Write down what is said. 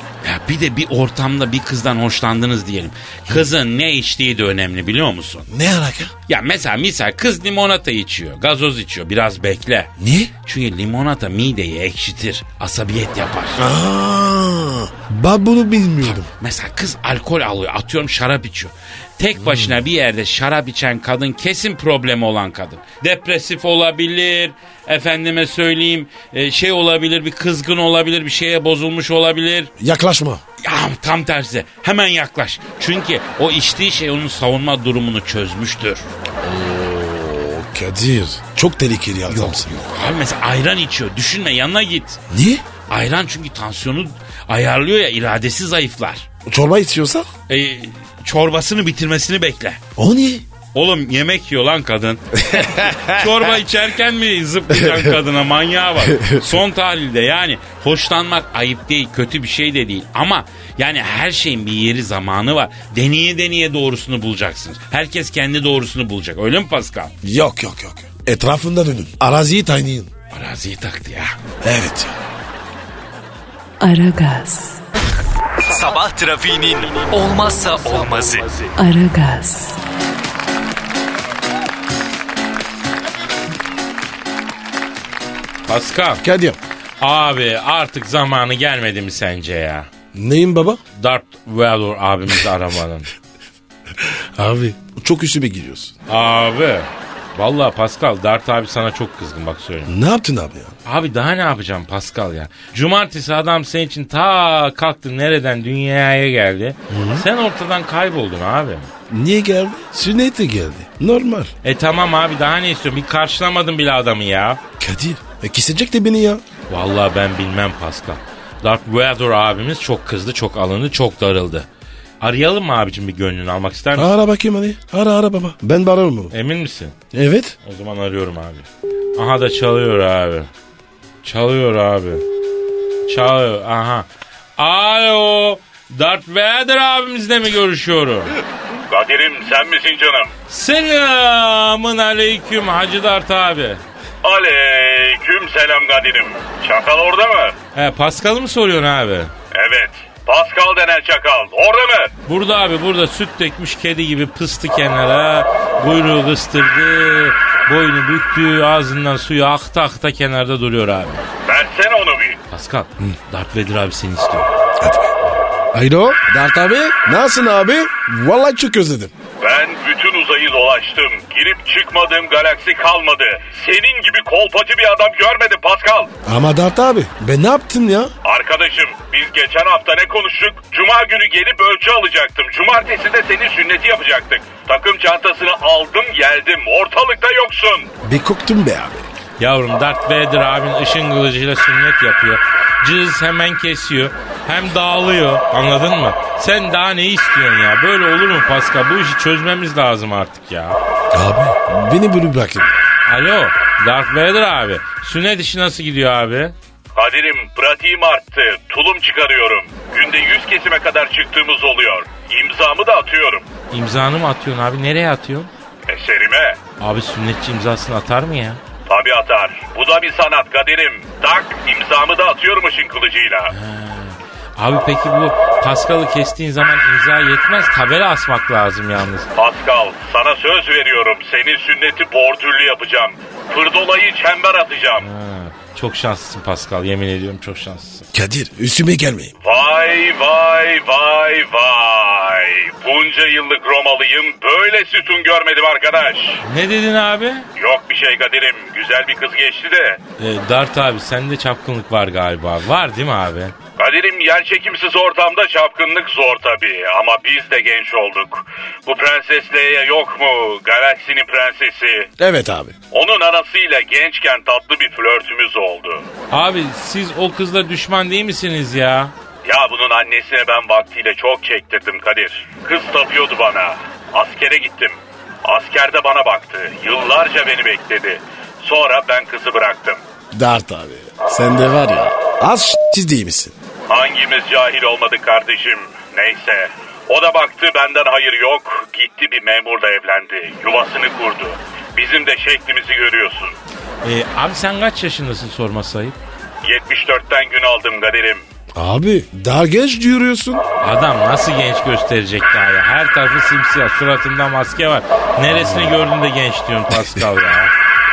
Ya Bir de bir ortamda bir kızdan hoşlandınız diyelim. Kızın ne içtiği de önemli biliyor musun? Ne alaka? Ya mesela misal kız limonata içiyor, gazoz içiyor. Biraz bekle. Niye? Çünkü limonata mideyi ekşitir, asabiyet yapar. Aa, ben bunu bilmiyordum. Mesela kız alkol alıyor, atıyorum şarap içiyor. Tek başına bir yerde şarap içen kadın kesin problemi olan kadın. Depresif olabilir, efendime söyleyeyim e, şey olabilir, bir kızgın olabilir, bir şeye bozulmuş olabilir. Yaklaşma. Ya tam tersi hemen yaklaş. Çünkü o içtiği şey onun savunma durumunu çözmüştür. Kadir çok tehlikeli adamsın. Abi mesela ayran içiyor, düşünme yanına git. Niye? Ayran çünkü tansiyonu ayarlıyor ya iradesi zayıflar. Çorba içiyorsa? E, çorbasını bitirmesini bekle. O niye? Oğlum yemek yiyor lan kadın. Çorba içerken mi zıplayan kadına manyağa bak. Son tahlilde yani hoşlanmak ayıp değil, kötü bir şey de değil. Ama yani her şeyin bir yeri zamanı var. Deneye deneye doğrusunu bulacaksınız. Herkes kendi doğrusunu bulacak. Öyle mi Pascal? Yok yok yok. Etrafında dönün. Araziyi tanıyın. Araziyi taktı ya. Evet. Aragaz, Sabah trafiğinin olmazsa olmazı. Aragaz, Pascal. Kadir. Abi artık zamanı gelmedi mi sence ya? Neyim baba? Darth Vader abimizi aramanın. Abi. Çok üstüme giriyorsun. abi. Vallahi Pascal Dart abi sana çok kızgın bak söyleyeyim. Ne yaptın abi ya? Abi daha ne yapacağım Pascal ya? Cumartesi adam senin için ta kalktı nereden dünyaya geldi. Sen ortadan kayboldun abi. Niye geldi? Sünnete geldi. Normal. E tamam abi daha ne istiyorsun? Bir karşılamadın bile adamı ya. Kadir. E kesecek de beni ya. Vallahi ben bilmem Pascal. Darth Vader abimiz çok kızdı, çok alındı, çok darıldı. Arayalım mı abicim bir gönlünü almak ister misin? Ara bakayım hadi. Ara ara baba. Ben bağırırım onu. Emin misin? Evet. O zaman arıyorum abi. Aha da çalıyor abi. Çalıyor abi. Çalıyor aha. Alo. Darth Vader abimizle mi görüşüyorum? Kadir'im sen misin canım? Selamın aleyküm Hacı Dart abi. Aleyküm selam Kadir'im. Çakal orada mı? He Paskal'ı mı soruyorsun abi? Evet. Pascal denen çakal. Orada mı? Burada abi burada süt dökmüş kedi gibi pıstı kenara. Kuyruğu kıstırdı. Boynu büktü. Ağzından suyu akta akta kenarda duruyor abi. Versene onu bir. Paskal, Darth Vader abi seni istiyor. Alo. Dert abi. Nasılsın abi? Vallahi çok özledim. Ben bütün uzayı dolaştım. Girip çıkmadığım galaksi kalmadı. Senin gibi kolpacı bir adam görmedim Pascal. Ama Dert abi ben ne yaptım ya? Arkadaşım biz geçen hafta ne konuştuk? Cuma günü gelip ölçü alacaktım. Cumartesi de senin sünneti yapacaktık. Takım çantasını aldım geldim. Ortalıkta yoksun. Bir koktum be abi. Yavrum Darth Vader abin ışın kılıcıyla sünnet yapıyor. Cız hemen kesiyor. Hem dağılıyor anladın mı? Sen daha ne istiyorsun ya? Böyle olur mu Pascal? Bu işi çözmemiz lazım artık ya. Abi beni böyle bırakın. Alo Darth Vader abi. Sünnet işi nasıl gidiyor abi? Kadir'im pratiğim arttı. Tulum çıkarıyorum. Günde 100 kesime kadar çıktığımız oluyor. İmzamı da atıyorum. İmzanı mı atıyorsun abi? Nereye atıyorsun? Eserime. Abi sünnetçi imzasını atar mı ya? Tabi atar. Bu da bir sanat Kadir'im. Tak imzamı da atıyorum ışın kılıcıyla. Abi peki bu Paskal'ı kestiğin zaman imza yetmez. Tabela asmak lazım yalnız. Pascal sana söz veriyorum. Senin sünneti bordürlü yapacağım. Fırdolayı çember atacağım. Ha, çok şanslısın Pascal yemin ediyorum çok şanslısın. Kadir üstüme gelmeyin. Vay vay vay vay. Bunca yıllık Romalıyım. Böyle sütun görmedim arkadaş. Ne dedin abi? Yok bir şey Kadir'im. Güzel bir kız geçti de. Ee, Dart abi sende çapkınlık var galiba. Var değil mi abi? Kadir'im yerçekimsiz ortamda çapkınlık zor tabii ama biz de genç olduk. Bu prenses Leia yok mu? Galaksinin prensesi. Evet abi. Onun anasıyla gençken tatlı bir flörtümüz oldu. Abi siz o kızla düşman değil misiniz ya? Ya bunun annesine ben vaktiyle çok çektirdim Kadir. Kız tapıyordu bana. Askere gittim. Askerde bana baktı. Yıllarca beni bekledi. Sonra ben kızı bıraktım. Dert abi. Sen de var ya. Az siz değil misin? Hangimiz cahil olmadı kardeşim? Neyse. O da baktı benden hayır yok. Gitti bir memurla evlendi. Yuvasını kurdu. Bizim de şeklimizi görüyorsun. Ee, abi sen kaç yaşındasın sorma sayıp? 74'ten gün aldım Kadir'im. Abi daha genç diyorsun. Adam nasıl genç gösterecek daha ya? Her tarafı simsiyah, suratında maske var. Neresini gördün de genç diyorsun Pascal ya?